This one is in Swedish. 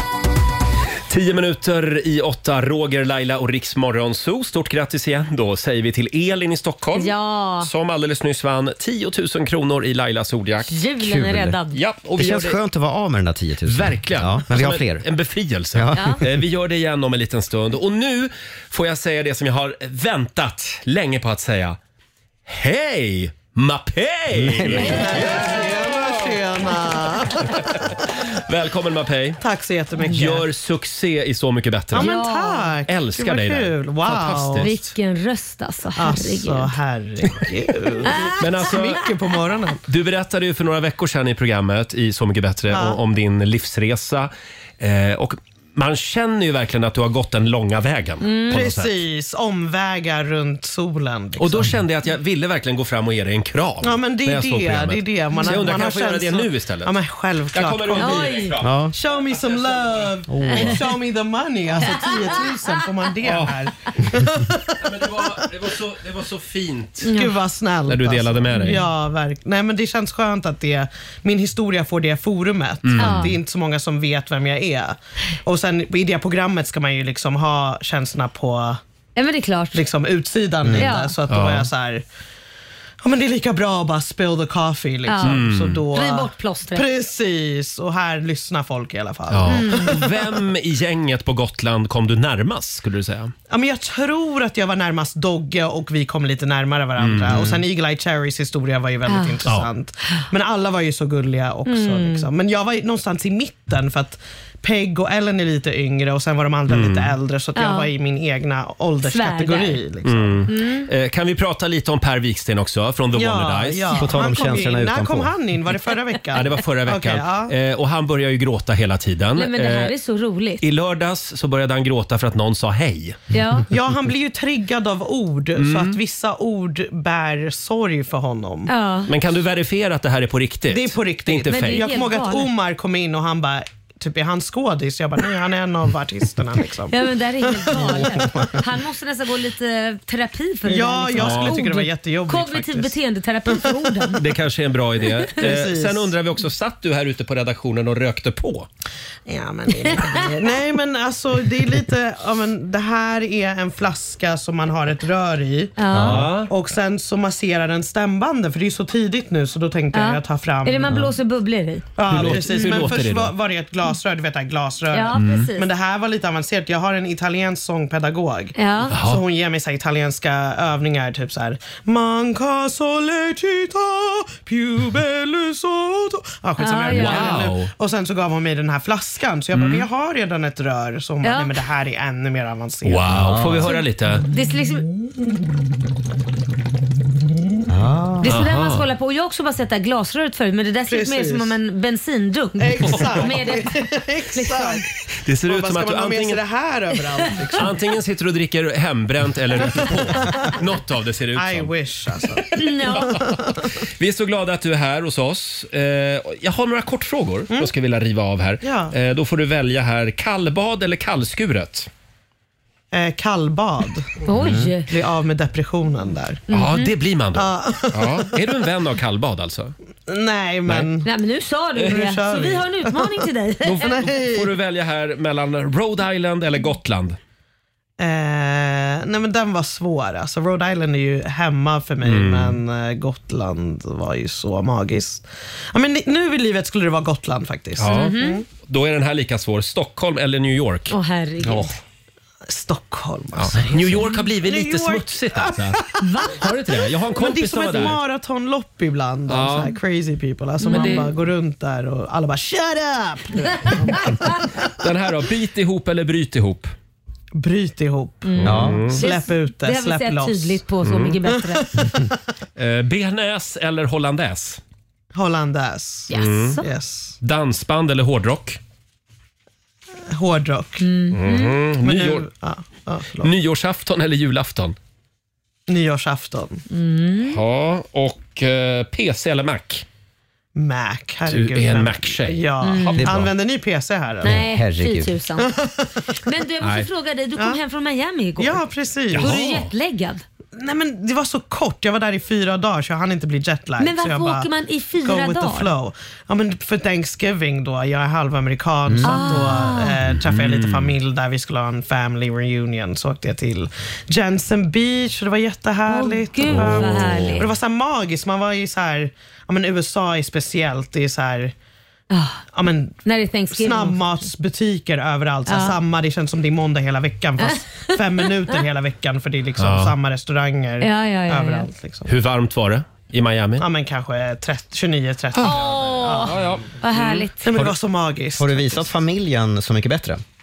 Tio minuter i åtta, Roger, Laila och Riks Morgonzoo. Stort grattis igen då säger vi till Elin i Stockholm. Ja. Som alldeles nyss vann 10 000 kronor i Lailas ordjakt. Julen är räddad. Ja, och det vi gör känns skönt att vara av med den där 10 000. Verkligen. Alltså, Ja, men vi har Som en- fler. En befrielse. Eh, Vi gör det igen om en liten stund. Och nu får jag säga det som jag har väntat länge på att säga. Hej! Mapei! Tjena! Välkommen Mapei. Tack så jättemycket. Gör succé i Så mycket bättre. Ja, men tack. Älskar Gud, vad dig där. kul. Wow. Fantastiskt. Vilken röst alltså, herregud. Alltså herregud. Men alltså, Mycket på morgonen. Du berättade ju för några veckor sedan i programmet i Så mycket bättre Ja. om, om din livsresa. Eh, och man känner ju verkligen att du har gått den långa vägen. Mm. på något sätt. Mm, Precis, omvägar runt solen. Liksom. Och då kände jag att jag ville verkligen gå fram och ge dig en kram. Ja men det när är jag såg det. programmet. det, är det. Man, så jag undrar, man kan jag få göra känt det så- nu istället? Ja men självklart. Jag kommer runt och ger dig en kram. Ja. Show me some love, Åh. show me the money. Alltså 10 000, får man det Oh. Ja. här? Det var så, det var så fint. Gud vad snällt. alltså. När du delade med dig. Ja, verkligen. Nej, men det känns skönt att det, min historia får det forumet. Mm. Att Ja. det är inte så många som vet vem jag är. Och sen i det programmet ska man ju liksom ha känslorna på ja, men det är klart. Liksom utsidan Mm. lite. Ja. Så att då Ja. var jag så här, ja men det är lika bra att bara spill the coffee. Ja. Liksom. Mm. Så då, Riv bort plåstret. Mm. Precis, och här lyssnar folk i alla fall. Ja. Och Vem i gänget på Gotland kom du närmast skulle du säga? Ja, men jag tror att jag var närmast Dogge och vi kom lite närmare varandra. Mm. Och sen Eagle Eye Cherries historia var ju väldigt Ah. Ja. intressant. Men alla var ju så gulliga också. Mm. Liksom. Men jag var ju någonstans i mitten för att Peg och Ellen är lite yngre och sen var de andra Mm. lite äldre så att jag Ja. var i min egna ålderskategori. Liksom. Mm. Eh, Kan vi prata lite om Per Wiksten också från The Wannadies? Han kom ju in. När kom han in? Var det förra veckan? Ja, det var förra veckan. Okej, ja. Eh, Och han börjar ju gråta hela tiden. Nej, men det här Eh, är så roligt. I lördags så började han gråta för att någon sa hej. Ja. ja, han blir ju triggad av ord, Mm. så att vissa ord bär sorg för honom. Men kan du verifiera att det här är på riktigt? Det är på riktigt. Det är inte fejk. Jag kommer ihåg att Omar kom in och han bara, typ är han skådis? Jag bara, nej han är en av artisterna liksom. Ja men det här är helt galet. Han måste nästan gå lite terapi för det Ja, där, jag skulle tycka det var Ord. jättejobbigt Kognitiv faktiskt. beteendeterapi för orden. Det kanske är en bra idé. Eh, Precis. sen undrar vi också, satt du här ute på redaktionen och rökte på? Ja, men det är, nej men alltså det är lite, ja, men det här är en flaska som man har ett rör i Ja. och sen så masserar den stämbanden för det är så tidigt nu så då tänkte jag Ja. jag tar fram Är det man blåser bubblor i? Ja, Hur låter- precis. hur Men låter först det då? var, var det ett glasrör, du vet det här glasröret. Ja, Mm. precis. Men det här var lite avancerat. Jag har en italiensk sångpedagog. Ja. Jaha. Så hon ger mig så här, italienska övningar, typ så här. Manca solecita, più bello sotto. Ja, skitsamma, Ah, jag ja. kommer Wow. nu. Och sen så gav hon mig den här flaskan. Så jag bara, Mm. men jag har redan ett rör. Så hon bara, Ja. nej men det här är ännu mer avancerat. Wow, får vi höra lite? Det är liksom... Det är sådär man ska hålla på. Och jag har också bara sett det här glasröret förut men det där ser ut mer Precis. som om en bensindunk. Exakt. Med ett, liksom. Det ser Man ut bara, som ska att du man ha med sig antingen... det här överallt, liksom? Antingen sitter du och dricker hembränt eller röker på. Något av det ser det ut I som. wish alltså. Vi är så glada att du är här hos oss. Eh, Jag har några kortfrågor jag skulle vilja riva av här. Mm. Ja. Eh, Då får du välja här, kallbad eller kallskuret? eh, kallbad. Oj. Mm. Bli av med depressionen där. Ja, det blir man då. Mhm. Ja. Ja. Är du en vän av kallbad alltså? Nej, men... Nej, men nu sa du Nu det, kör så vi. vi har en utmaning till dig. Då får, då får du välja här mellan Rhode Island eller Gotland. Eh, nej men den var svår. Alltså, Rhode Island är ju hemma för mig, Mm. men eh, Gotland var ju så magiskt. Ja, men ni- nu i livet skulle det vara Gotland faktiskt. Mm. Ja. Mm. Mm-hmm. Då är den här lika svår. Stockholm eller New York? Mhm. Åh herregud. Ja. Stockholm alltså. New York har blivit New lite York. smutsigt alltså. Har du inte det? Jag har en Men det är kompis som som var ett där. maratonlopp ibland. av Ja. Så här crazy people. Alltså Men man det- bara går runt där och alla bara “shut up”. Den här då, bit ihop eller bryt ihop? Bryt ihop. Mm. Ja. Släpp ut Det det, har vi släpp sett loss. tydligt på Så Mm. mycket bättre. Eh, bearnaise eller hollandaise? Hollandaise. Mm. Yes. Dansband eller hårdrock? Hårdrock. Mm. Mhm. Men Nyår- nu, Mm. ja, ja, förlåt. Nyårsafton eller julafton? Nyårsafton. Mm. Ja, och eh, PC eller Mac? Mac, herregud. Du är en Mac-tjej. Ja. Mm. Det är bra. Använder ni PC här? eller? Nej, Herregud. fy tusan. Men du, jag måste Nej. fråga dig, du kom Ja. hem från Miami igår. Ja, precis. Var du Jaha. jetlaggad? Nej men det var så kort, jag var där i fyra dagar så jag hann inte bli jetlagged. Men varför så jag bara, åker man i fyra go with dagar? The flow. Ja, men för Thanksgiving då, jag är halvamerikan så att då Ah. eh, träffade jag lite Mm. familj där vi skulle ha en family reunion så åkte jag till Jensen Beach och det var jättehärligt. Åh, gud, och, vad härligt. och det var så här magiskt, man var ju så här, ja men USA är speciellt, det är så här Ja, men Ah. När det är Thanksgiving. Ah. snabbmatsbutiker överallt. Så här, Ja. samma, det känns som det är måndag hela veckan fast fem minuter hela veckan för det är liksom Ja. samma restauranger Ah. Ja, ja, ja, ja. överallt. Liksom. Hur varmt var det i Miami? Ja, men kanske 29-30 Åh, vad härligt. Nej, men det var så magiskt. Har du visat familjen Så mycket bättre?